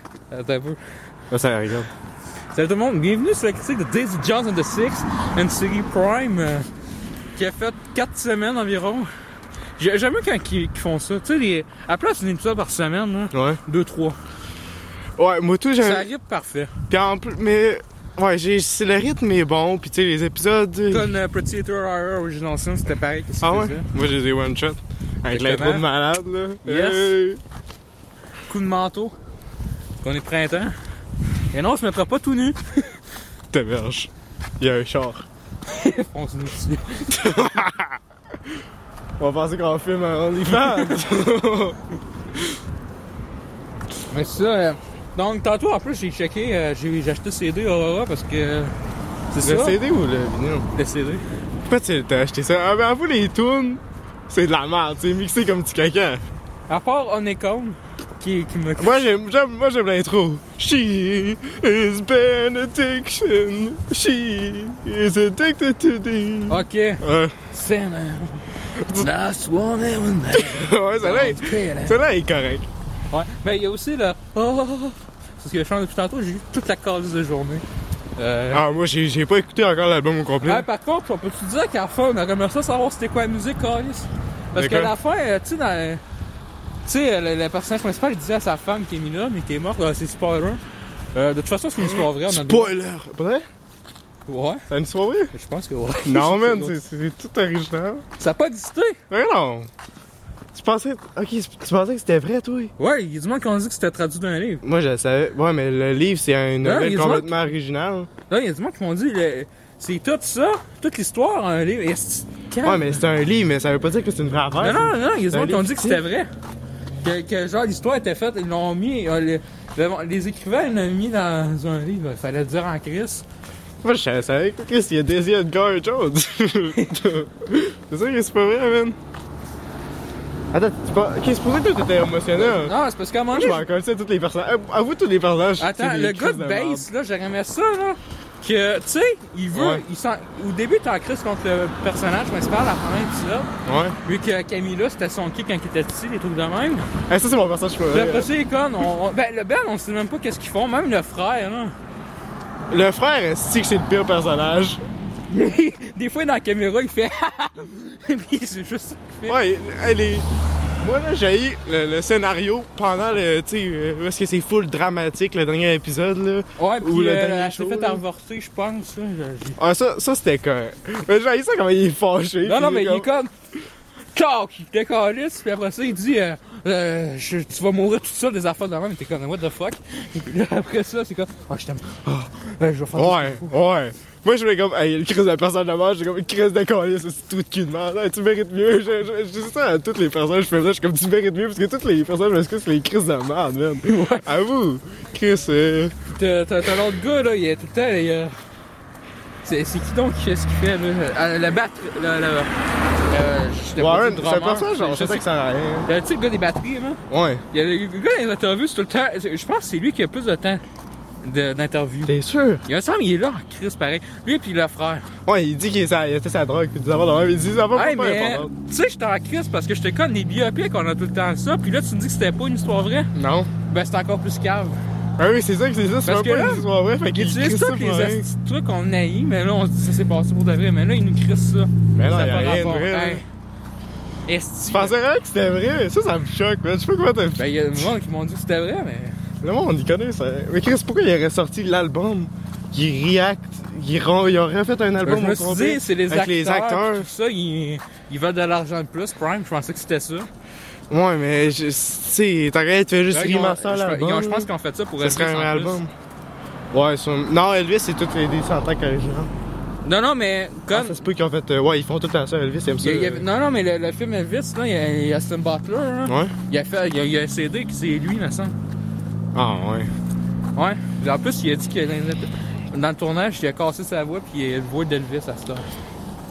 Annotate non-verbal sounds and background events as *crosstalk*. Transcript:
attends un peu. Ah, ça regarde. Salut tout le monde, bienvenue sur la critique de Daisy Jones and the Six, une série Prime euh, qui a fait 4 semaines environ. J'ai- J'aime mieux quand ils, qu'ils font ça. Tu sais, les... à place d'un épisode par semaine, Ouais. 2-3. Ouais, moi tout, Ça j'aime. arrive parfait. Puis en plus, mais. Ouais, j'ai... c'est le rythme est bon, puis tu sais, les épisodes. Comme euh, Pretty Little Horror Original Sin, c'était pareil. qu'est-ce que Ah ouais? c'était ça. Moi, j'ai des one-shots. Avec Exactement. l'intro de malade, là. Yes. Hey. Coup de manteau. On est printemps. Et non, on se mettra pas tout nu. Ta verge. Il y a un char. On se met dessus. On va penser qu'on filme un *laughs* OnlyFans. Mais c'est ça. euh, Donc, tantôt, en plus, j'ai checké, euh, j'ai j'ai acheté CD Aurora parce que. euh, C'est le ça? CD ou le vinyle? Le CD. Pourquoi tu t'as acheté ça? Ah, ben, avoue, les tunes, c'est de la merde. C'est mixé comme du caca. À part Onicon, qui, qui me. Moi, j'aime, j'aime, moi, j'aime l'intro. She is benediction. She is addicted to thee. Ok. Ouais, C'est un. Last one and *laughs* *laughs* ouais, celle-là est, celle-là est correcte. Ouais. Mais il y a aussi le. Oh, parce que je chante depuis tantôt, j'ai eu toute la case de journée. Euh, Ah, moi, j'ai, j'ai pas écouté encore l'album au complet. Ah, par contre, on peut-tu dire qu'à la fin, on aurait aimé ça savoir c'était quoi la musique, Carlis? Parce qu'à D'accord. la fin, euh, tu sais, dans. euh, Tu sais, euh, le, le personnage principal il disait à sa femme qui est Mina, mais qui est morte, euh, c'est spoiler. Euh, de toute façon, c'est une histoire vraie. on a droit- Spoiler! Pas vrai? Ouais, C'est *laughs* une soirée? je pense que ouais. Non, man, c'est, c'est tout original. Ça a pas existé! Mais non! Tu pensais, ok, tu pensais que c'était vrai, toi? Ouais, il y a du monde qui a dit que c'était traduit d'un livre. Moi, je le savais. Ouais, mais le livre, c'est Non, un il nouvelle y a du complètement original. Là, il y a du monde qui m'ont dit, le- c'est tout ça, toute l'histoire en un livre. Et c'est- Ouais, mais c'est un livre, mais ça veut pas dire que c'est une vraie affaire. Non, non, ça. non, il y a des c'est un gens qui ont livre dit que c'était vrai. Que, que, genre l'histoire était faite, ils l'ont mis. euh, le- le- les écrivains l'ont mis dans un livre, il fallait le dire en crise. Moi, je savais- savais que Chris, il a désiré une gars Jones. c'est sûr que *laughs* c'est pas vrai, man. Attends, tu pas... Ok, c'est pour ça que toi, t'étais émotionnel. Non, c'est parce qu'à un moment Moi, je donné, m'en connais toutes les personnages. Avoue, tous les personnages. Attends, c'est des le gars crises de merde. base, là, j'aimais ça, là. Que, tu sais, il veut. Ouais. Il s'en- au début, t'es en crise contre le personnage principal, la première épisode. Ouais. Vu que Camilla, c'était son kick quand il était petit, les trucs de même. Ah, ça, c'est mon personnage Puis préféré. après ça, les connes, on, on- ben, le Ben, on sait même pas qu'est-ce qu'ils font, même le frère, là. Le frère, c'est que c'est le pire personnage. *laughs* Des fois, dans la caméra, il fait. *laughs* Puis c'est juste ça qu'il fait. Ouais, elle est. Moi, là, j'ai le, le scénario pendant le. Tu sais, euh, parce que c'est full dramatique le dernier épisode, là. Ouais, puis Ou le euh, dernier elle s'est show, fait là. avorter, je pense. *laughs* là, je- je- Ah, ça, ça c'était correct. Mais j'ai ça comment il est fâché. Non, puis non, mais il est comme- comme. *laughs* Tac! Il décalisse, puis après ça, il dit euh, euh, je- Tu vas mourir tout seul des affaires de même, mais t'es comme, what the fuck? Et puis là, après ça, c'est comme, oh, je t'aime. Oh, ben, je vais faire Ouais, ouais. Moi, je voulais comme. Hey, le crise de la personne de mort, j'ai comme une crise de calice, c'est tout de cul de merde. Hey, tu mérites mieux. Je, je, je dis ça à toutes les personnes, je fais ça, je suis comme, tu mérites mieux, parce que toutes les personnes, parce que c'est les crises de merde, man. Ouais. Avoue, Chris, euh, T'as t'as- t'as l'autre gars, là, il est tout le temps. là, il, euh, C'est c'est qui donc qui fait ce qu'il fait, là? Ah, Le bat. Le. le euh, je t'ai pas Warren, dit le c'est un drummer, personnage, genre, je je sais euh, sais que ça sert à rien. Le type gars des batteries, là. Ouais. Il y a le gars dans les interviews, c'est tout le temps. Je pense que c'est lui qui a plus de temps de- d'interview. T'es sûr? Il me semble qu'il est là en crise pareil. Lui puis le frère. Ouais, il dit qu'il était il était sa drogue, puis des affaires de même, il dit ça va pas Hey, pas mais important. tu sais, j'étais en crise parce que je te connais les biopics, on a tout le temps ça. Puis là, tu me dis que c'était pas une histoire vraie. Non. Ben, c'est encore plus cave. Ah oui, c'est ça que c'est ça, c'est Parce même que pas là, une histoire vraie, fait Ils qu'il utilisent crisse ça tous pour les rien. astuces trucs qu'on haït, mais là, on se dit ça s'est passé pour de vrai. Mais là, ils nous crissent ça. Mais non, ça y n'a a pas rien de rapport. vrai, là. Hey. Esti. Je pensais vraiment que c'était vrai, ça, ça me choque, man. Je sais pas comment t'as Ben, il y a des gens qui m'ont dit que c'était vrai, mais. Le monde, on y connaît ça. Mais Chris, pourquoi il aurait sorti l'album qui react, qui rend, il aurait fait un Ben, album je me au suis complet dit, c'est les avec acteurs. les puis acteurs. Tout ça, ils, ils veulent de l'argent de plus. Prime, je pensais que c'était ça. Ouais, mais je- tu sais, t'aurais tu fais juste Là, ils ont- remaster je- l'album. ils ont- Je pense qu'on fait ça pour que ce serait Elvis un en plus. album. Ouais, ça- non, Elvis, c'est toutes les des centaines collégiales. Non, non, mais Ah, comme. ça se peut qu'ils ont fait. euh, ouais, ils font tout la soeur Elvis, ils aiment il y ça. a- il y euh. avait- non, non, mais le, le film Elvis, là, il y a, il y a Austin Butler. là. Ouais? Il, a fait, il, y a, il y a un CD qui c'est lui, me semble. Ah, ouais. Ouais. Puis en plus, il a dit que dans, dans le tournage, il a cassé sa voix, puis il a une voix d'Elvis à cette heure.